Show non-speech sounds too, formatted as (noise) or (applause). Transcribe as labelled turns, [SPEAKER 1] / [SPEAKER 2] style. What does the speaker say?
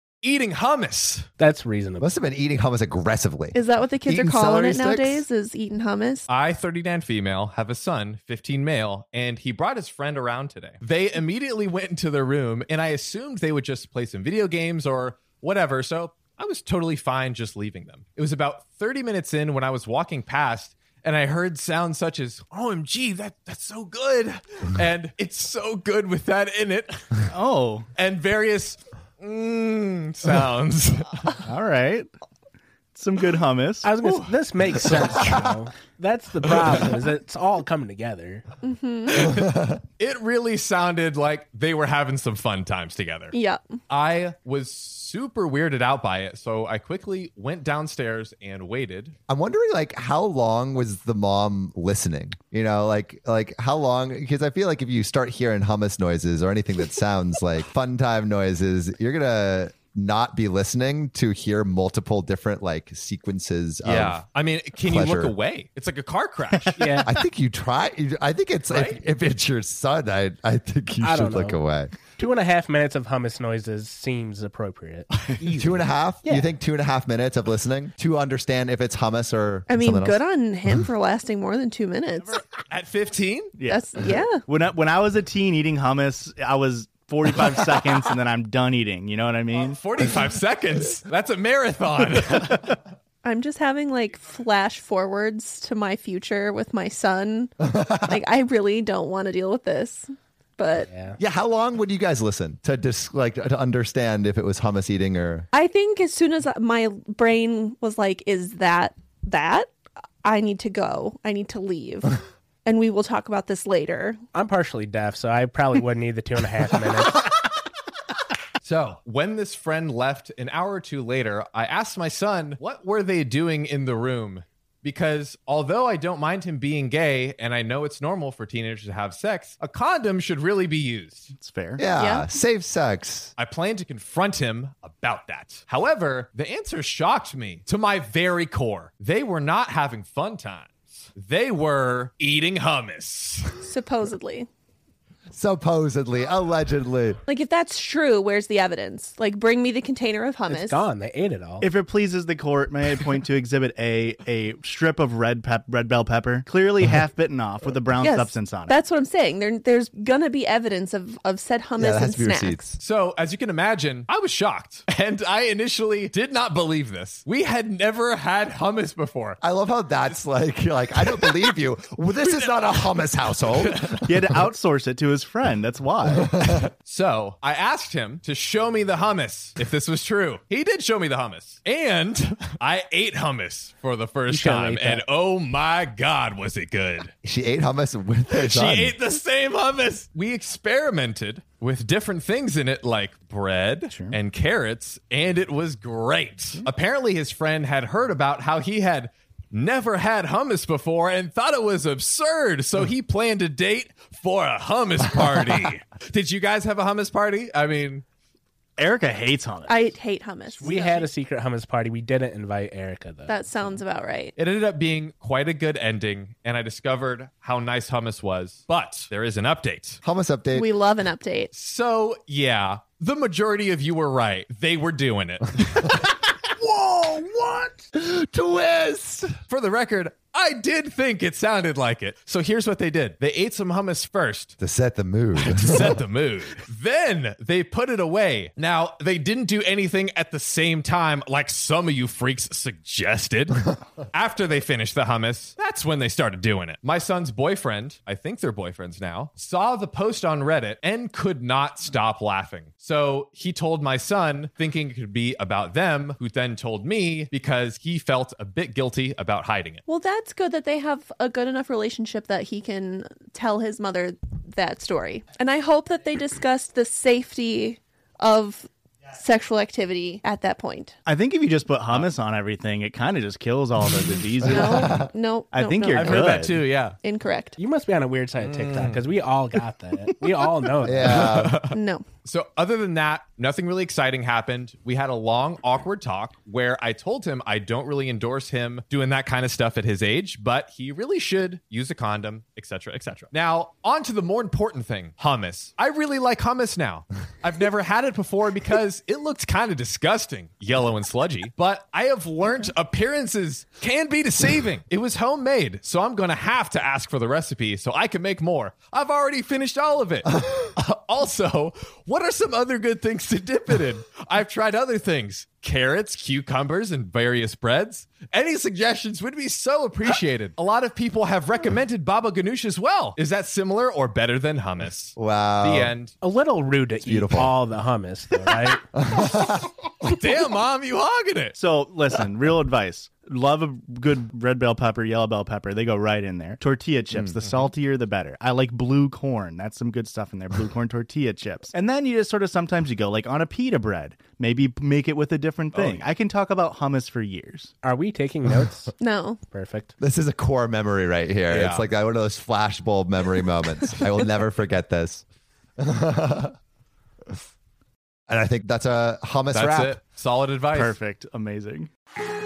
[SPEAKER 1] eating hummus.
[SPEAKER 2] That's reasonable.
[SPEAKER 3] Must have been eating hummus aggressively.
[SPEAKER 4] Is that what the kids
[SPEAKER 3] Eating
[SPEAKER 4] are calling
[SPEAKER 3] celery
[SPEAKER 4] it
[SPEAKER 3] sticks?
[SPEAKER 4] nowadays? Is eating hummus?
[SPEAKER 1] I, 39 female, have a son, 15 male, and he brought his friend around today. They immediately went into their room, and I assumed they would just play some video games or whatever, so I was totally fine just leaving them. It was about 30 minutes in when I was walking past. And I heard sounds such as "OMG, that that's so good," and "It's so good" with that in it,
[SPEAKER 5] Oh,
[SPEAKER 1] and various mm, sounds.
[SPEAKER 5] all right. Some good hummus.
[SPEAKER 2] I was gonna, say, this
[SPEAKER 3] (laughs)
[SPEAKER 2] makes sense. you know? That's the problem. Is that it's all coming together.
[SPEAKER 1] it really sounded like they were having some fun times together.
[SPEAKER 4] Yeah.
[SPEAKER 1] I was super weirded out by it, so I quickly went downstairs and waited.
[SPEAKER 3] I'm wondering like how long was the mom listening? You know, like like how long because I feel like if you start hearing hummus noises or anything that
[SPEAKER 2] (laughs)
[SPEAKER 3] sounds like fun time noises, you're gonna not be listening to hear multiple different like sequences of
[SPEAKER 1] Um, I mean, can you look
[SPEAKER 3] Pleasure.
[SPEAKER 1] away? It's like a car crash.
[SPEAKER 2] Yeah.
[SPEAKER 3] I think you try you- I think it's
[SPEAKER 1] Right?
[SPEAKER 3] if, if it's your son, I I think you
[SPEAKER 2] I
[SPEAKER 3] should
[SPEAKER 2] don't
[SPEAKER 3] look
[SPEAKER 2] know.
[SPEAKER 3] away.
[SPEAKER 2] Two and a half minutes of hummus noises seems
[SPEAKER 3] (laughs)
[SPEAKER 2] appropriate.
[SPEAKER 3] Two and a half?
[SPEAKER 2] Yeah.
[SPEAKER 3] You think two and a half minutes of listening to understand if it's hummus or
[SPEAKER 4] I mean,
[SPEAKER 3] something
[SPEAKER 4] good
[SPEAKER 3] else? Uh-huh.
[SPEAKER 4] on him for lasting more than two minutes.
[SPEAKER 1] At 15?
[SPEAKER 5] Yeah.
[SPEAKER 4] That's yeah.
[SPEAKER 5] when I, when I was a teen eating hummus, I was
[SPEAKER 4] (laughs)
[SPEAKER 5] 45 seconds and then I'm done eating. You know what I mean?
[SPEAKER 1] 45 seconds. That's a marathon.
[SPEAKER 4] I'm just having like flash forwards to my future with my
[SPEAKER 3] (laughs)
[SPEAKER 4] son. like I really don't want to deal with this. But
[SPEAKER 2] Yeah.
[SPEAKER 3] Yeah, how long would you guys listen to dis- like to understand if it was hummus eating or
[SPEAKER 4] I think as soon as my brain was like, is that that? I need to go. I need to
[SPEAKER 3] (laughs)
[SPEAKER 4] leave. and we will talk about this later.
[SPEAKER 2] I'm partially deaf, so I probably wouldn't need the two and a
[SPEAKER 4] (laughs)
[SPEAKER 2] half minutes.
[SPEAKER 1] so, when this friend left an hour or two later, I asked my son, what were they doing in the room? Because although I don't mind him being gay and I know it's normal for teenagers to have sex, a condom should really be used.
[SPEAKER 5] It's fair.
[SPEAKER 3] Yeah,
[SPEAKER 4] Yeah.
[SPEAKER 3] safe sex.
[SPEAKER 1] I plan to confront him about that. However, the answer shocked me to my very core. They were not having fun times. They were eating hummus. (laughs)
[SPEAKER 4] Supposedly.
[SPEAKER 3] Supposedly, allegedly.
[SPEAKER 4] Like if that's true, where's the evidence? Like bring me the container of hummus.
[SPEAKER 2] It's gone. They ate it all.
[SPEAKER 5] If it pleases the court, may I point to Exhibit A, a strip of red pep- red bell pepper,
[SPEAKER 4] (laughs)
[SPEAKER 5] clearly half bitten off with a brown
[SPEAKER 4] Yes,
[SPEAKER 5] substance on it.
[SPEAKER 4] That's what I'm saying. There, there's gonna be evidence of, of said hummus
[SPEAKER 3] Yeah, that
[SPEAKER 4] and
[SPEAKER 3] has to be
[SPEAKER 4] snacks.
[SPEAKER 3] receipts.
[SPEAKER 1] So, as you can imagine, I was shocked (laughs) and I initially did not believe this. We had never had hummus before.
[SPEAKER 3] I love how that's like, you're like I don't believe you. Well, this is not a hummus household.
[SPEAKER 1] (laughs)
[SPEAKER 5] he had to outsource it to his friend.
[SPEAKER 4] (laughs)
[SPEAKER 5] That's why.
[SPEAKER 1] So, I asked him to show me the hummus if this was true. He did show me the hummus. And (laughs) I ate hummus for the first
[SPEAKER 2] shouldn't
[SPEAKER 1] time
[SPEAKER 2] eat that.
[SPEAKER 1] and oh my god, was it good.
[SPEAKER 3] She ate hummus with her
[SPEAKER 1] She
[SPEAKER 3] son.
[SPEAKER 1] ate the same hummus. We experimented with different things in it, like bread and carrots, and it was great. Apparently, his friend had heard about how he had never had hummus before and thought it was absurd. So he planned a date for a hummus party. Did you guys have a hummus party? I mean,
[SPEAKER 5] Erica hates hummus.
[SPEAKER 4] I hate hummus.
[SPEAKER 2] we had a secret hummus party. We didn't invite Erica though.
[SPEAKER 4] that sounds about right.
[SPEAKER 1] It ended up being quite a good ending, and I discovered how nice hummus was. But there is an update.
[SPEAKER 3] hummus update.
[SPEAKER 4] We love an update.
[SPEAKER 1] So, yeah, the majority of you were right. They were doing it.
[SPEAKER 3] Whoa! Oh, What twist?
[SPEAKER 1] For the record, I did think it sounded like it. So here's what they did they ate some hummus first.
[SPEAKER 3] To set the mood.
[SPEAKER 1] To set (laughs) the mood. Then they put it away. Now, they didn't do anything at the same time, like some of you freaks suggested. After they finished the hummus, that's when they started doing it. My son's boyfriend, I think they're boyfriends now, saw the post on Reddit and could not stop laughing. So he told my son, thinking it could be about them, who then told me because he felt a bit guilty about hiding it.
[SPEAKER 4] Well, that's good that they have a good enough relationship that he can tell his mother that story. And I hope that they discussed the safety of sexual activity at that
[SPEAKER 3] (laughs)
[SPEAKER 4] point.
[SPEAKER 5] I think if you just put hummus on everything, it kind of just kills all the diseases.
[SPEAKER 4] Oh, No, no.
[SPEAKER 5] I
[SPEAKER 4] no,
[SPEAKER 5] think
[SPEAKER 4] no,
[SPEAKER 5] you're
[SPEAKER 4] no.
[SPEAKER 1] I've heard that
[SPEAKER 5] Good.
[SPEAKER 1] too. Yeah.
[SPEAKER 4] incorrect.
[SPEAKER 2] You must be on a weird side of TikTok because we all got that. we all know that.
[SPEAKER 3] Mm. (laughs) Yeah.
[SPEAKER 4] No.
[SPEAKER 1] So, other than that, nothing really exciting happened. We had a long, awkward talk where I told him I don't really endorse him doing that kind of stuff at his age, but he really should use a condom, etc., etc. Now, on to the more important thing hummus. I really like hummus now. I've never had it before because it looked kind of disgusting, yellow and sludgy, but I have learned appearances can be deceiving. It was homemade, so I'm going to have to ask for the recipe so I can make more. I've already finished all of it. (laughs) also, what are some other good things to dip it (laughs) in? I've tried other things carrots, cucumbers, and various breads. Any suggestions would be so appreciated. (laughs) A lot of people have recommended baba ganoush as well. Is that similar or better than hummus? The
[SPEAKER 3] Wow.
[SPEAKER 1] end.
[SPEAKER 2] A little rude to eat
[SPEAKER 3] beautiful.
[SPEAKER 2] all the hummus, though,
[SPEAKER 1] (laughs)
[SPEAKER 2] right?
[SPEAKER 3] (laughs)
[SPEAKER 1] Damn, mom, you hogging it.
[SPEAKER 5] So listen, real advice. Love a good red bell pepper, yellow bell pepper. They go right in there. Tortilla chips, the saltier the better. I like blue corn. That's some good stuff in there. Blue corn tortilla chips. And then you just sort of sometimes you go like on a pita bread. Maybe p- make it with a different thing. I can talk about hummus for years.
[SPEAKER 2] Are we taking
[SPEAKER 3] (laughs)
[SPEAKER 2] notes?
[SPEAKER 4] No.
[SPEAKER 2] Perfect.
[SPEAKER 3] This is a core memory right here.
[SPEAKER 1] Yeah.
[SPEAKER 3] It's like one of those flashbulb memory moments. I will never forget this. (laughs) and I think that's a hummus
[SPEAKER 1] That's
[SPEAKER 3] wrap.
[SPEAKER 1] it. Solid advice.
[SPEAKER 5] Perfect. Amazing.